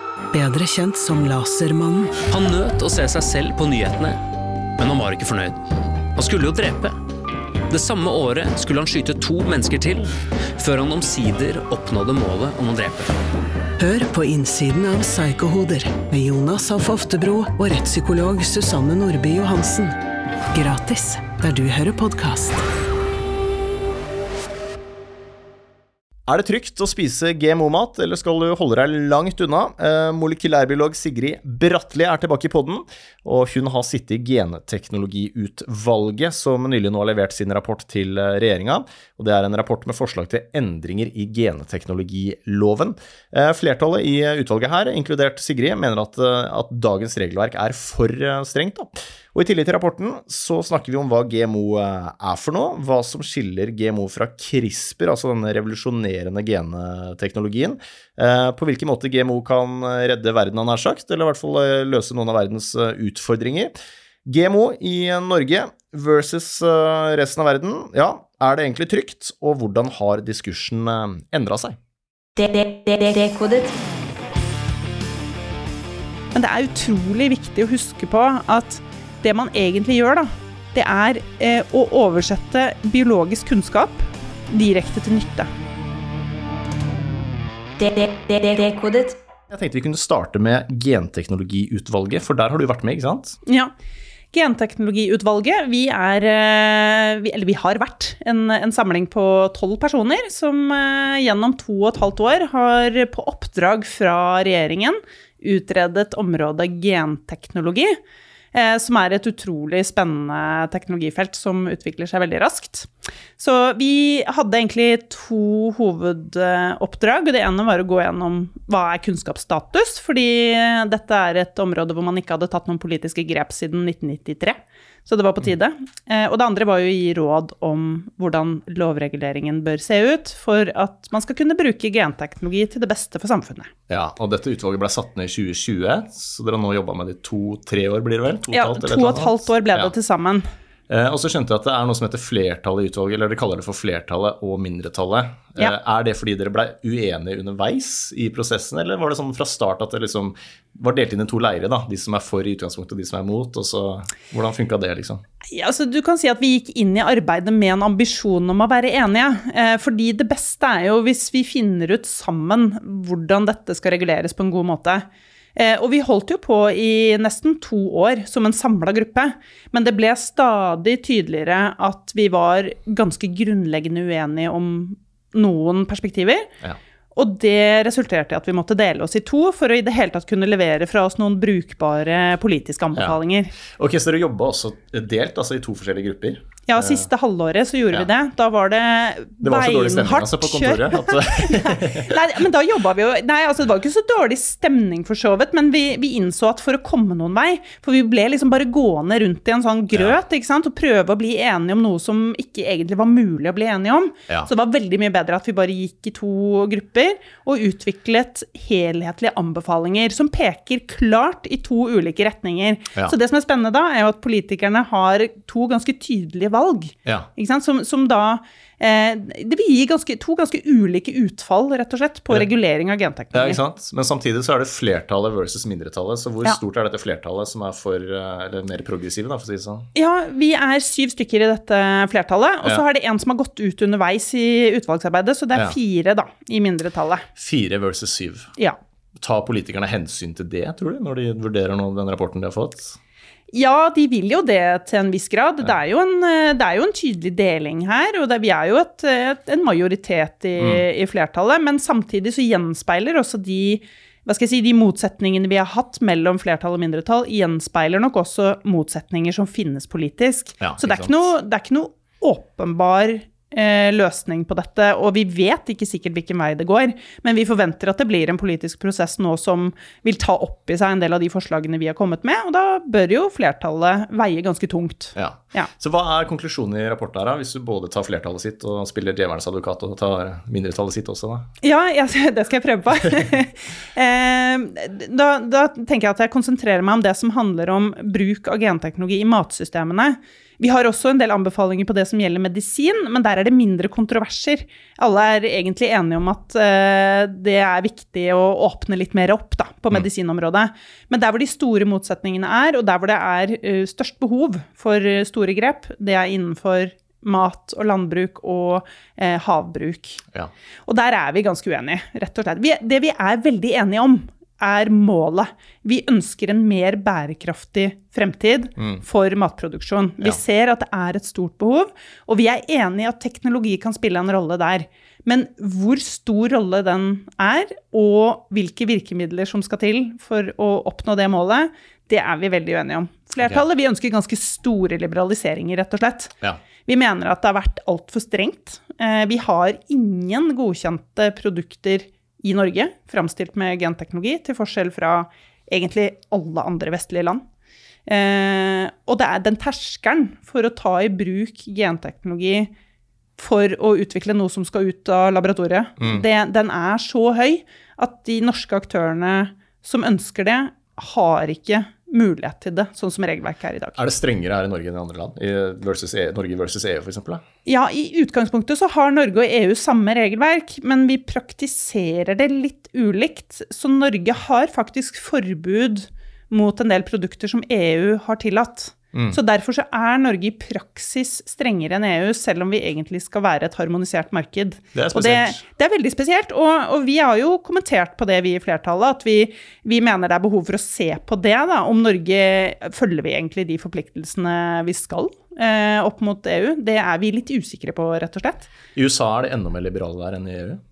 Bedre kjent som Lasermannen. Han nøt å se seg selv på nyhetene, men han var ikke fornøyd. Han skulle jo drepe. Det samme året skulle han skyte to mennesker til, før han omsider oppnådde målet om å drepe. Hør på innsiden av Psykohoder med Jonas Alf Oftebro og rettspsykolog Susanne Nordby Johansen. Gratis der du hører podkast. Er det trygt å spise GMO-mat, eller skal du holde deg langt unna? Eh, molekylærbiolog Sigrid Bratli er tilbake i podden, og hun har sittet i genteknologiutvalget, som nylig nå har levert sin rapport til eh, regjeringa. Og det er en rapport med forslag til endringer i genteknologiloven. Eh, flertallet i utvalget her, inkludert Sigrid, mener at, eh, at dagens regelverk er for strengt. da. Og I tillegg til rapporten så snakker vi om hva GMO eh, er for noe, hva som skiller GMO fra CRISPR, altså denne revolusjonerende genteknologien. eh, På hvilken måte GMO kan redde verden, han har sagt, eller i hvert fall eh, løse noen av verdens eh, utfordringer. GMO i Norge versus eh, resten av verden, ja, er det egentlig trygt, og hvordan har diskursen endra seg? Men det er utrolig viktig å huske på at det man egentlig gjør, da, det er eh, å oversette biologisk kunnskap direkte til nytte. Dekodet. Jeg tenkte vi kunne starte med genteknologiutvalget, for der har du vært med, ikke sant? Ja. Genteknologiutvalget, vi er eh, vi, Eller vi har vært en, en samling på tolv personer som eh, gjennom to og et halvt år har på oppdrag fra regjeringen utredet området genteknologi. Eh, Som er et utrolig spennende teknologifelt som utvikler seg veldig raskt. Så vi hadde egentlig to hovedoppdrag. Det ene var å gå gjennom hva er kunnskapsstatus, fordi dette er et område hvor man ikke hadde tatt noen politiske grep siden 1993. Så det var på tide. Eh, Og det andre var jo å gi råd om hvordan lovreguleringen bør se ut for at man skal kunne bruke genteknologi til det beste for samfunnet. Ja, og dette utvalget ble satt ned i 2020, så dere har nå jobba med det i to-tre år, blir det vel? To Ja, to og et halvt år ble det Ja. til sammen. Eh, og så skjønte jeg at det er noe som heter flertallet i utvalget, eller de kaller det for flertallet og mindretallet. Eh, Ja. Er det fordi dere ble uenige underveis i prosessen, eller var det sånn fra start at det liksom var delt inn i to leirer, da? De som er for i utgangspunktet, og de som er imot. og så Hvordan funka det, liksom? Ja, altså, du kan si at vi gikk inn i arbeidet med en ambisjon om å være enige. Eh, fordi det beste er jo hvis vi finner ut sammen hvordan dette skal reguleres på en god måte. Eh, og vi holdt jo på i nesten to år som en samla gruppe. Men det ble stadig tydeligere at vi var ganske grunnleggende uenige om noen perspektiver. Ja. Og det resulterte i at vi måtte dele oss i to for å i det hele tatt kunne levere fra oss noen brukbare politiske anbefalinger. Ok, Så dere jobba også delt, altså i to forskjellige grupper? Ja, siste halvåret så gjorde Ja. vi det. Da var det, Det var så dårlig stemning altså, på kontoret? At, Nei, men da jobba vi jo Nei, altså det var ikke så dårlig stemning for så vidt, men vi, vi innså at for å komme noen vei For vi ble liksom bare gående rundt i en sånn grøt ikke sant, og prøve å bli enige om noe som ikke egentlig var mulig å bli enige om. Ja. Så det var veldig mye bedre at vi bare gikk i to grupper og utviklet helhetlige anbefalinger som peker klart i to ulike retninger. Ja. Så det som er spennende da, er jo at politikerne har to ganske tydelige valg. ja. Som, som da eh, Det vil gi ganske, to ganske ulike utfall, rett og slett, på Ja. regulering av genteknologi. Ja, ikke sant? Men samtidig så er det flertallet versus mindretallet. Så hvor stort er dette flertallet som er for, eh, eller mer progressive, da, for å si det sånn? Ja, vi er syv stykker i dette flertallet, og så har er det en som har gått ut underveis i utvalgsarbeidet, så det er fire da, i mindretallet. Fire versus syv. Ja. Tar politikerne hensyn til det, tror du, når de vurderer nå den rapporten de har fått? Ja, de vil jo det til en viss grad. Det er jo en, eh, det er jo en tydelig deling her, og det, vi er jo et, et, en majoritet i, i flertallet. Men samtidig så gjenspeiler også de hva skal jeg si, de motsetningene vi har hatt mellom flertall og mindretall, gjenspeiler nok også motsetninger som finnes politisk. Ja, så det er, ikke noe, det er ikke noe åpenbar eh, løsning på dette, og vi vet ikke sikkert hvilken vei det går, men vi forventer at det blir en politisk prosess nå som vil ta opp i seg en del av de forslagene vi har kommet med, og da bør jo flertallet veie ganske tungt. Ja. Ja. Så hva er konklusjonen i rapporten her, da? Hvis du både tar flertallet sitt og spiller djevelens advokat og tar mindretallet sitt også, da? Ja, jeg, det skal jeg prøve på. Eh, da, da tenker jeg at jeg konsentrerer meg om det som handler om bruk av genteknologi i matsystemene. Vi har også en del anbefalinger på det som gjelder medisin, men der er det mindre kontroverser. Alle er egentlig enige om at uh, det er viktig å åpne litt mer opp da, på medisinområdet. Men der hvor de store motsetningene er, og der hvor det er uh, størst behov for eh, store grep, det er innenfor mat og landbruk og havbruk. Ja. Og der er vi ganske uenige, rett og slett. Vi, det vi er veldig enige om, er målet. Vi ønsker en mer bærekraftig fremtid for matproduksjon. Vi Ja. ser at det er et stort behov, og vi er enig i at teknologi kan spille en rolle der. Men hvor stor rolle den er, og hvilke virkemidler som skal til for å oppnå det målet, det er vi veldig uenige om. Flertallet vi ønsker ganske store liberaliseringer, rett og slett. Ja. Vi mener at det har vært altfor strengt. Eh, Vi har ingen godkjente produkter i Norge framstilt med genteknologi, til forskjell fra egentlig alle andre vestlige land. Eh, og det er den terskelen for å ta i bruk genteknologi for å utvikle noe som skal ut av laboratoriet, det, den er så høy at de norske aktørene som ønsker det, har ikke mulighet til det, sånn som regelverket er i dag. Er det strengere her i Norge enn i andre land? I versus EU, Norge versus EU, f.eks.? Ja, i utgangspunktet så har Norge og EU samme regelverk, men vi praktiserer det litt ulikt. Så Norge har faktisk forbud mot en del produkter som EU har tillatt. Så derfor så er Norge i praksis strengere enn EU, selv om vi egentlig skal være et harmonisert marked. Det er Og det, det er veldig spesielt, og, og vi har jo kommentert på det, vi i flertallet, at vi, vi mener det er behov for å se på det, da, om Norge følger vi egentlig de forpliktelsene vi skal eh, opp mot EU. Det er vi litt usikre på, rett og slett. I USA er det enda mer liberale der enn i EU.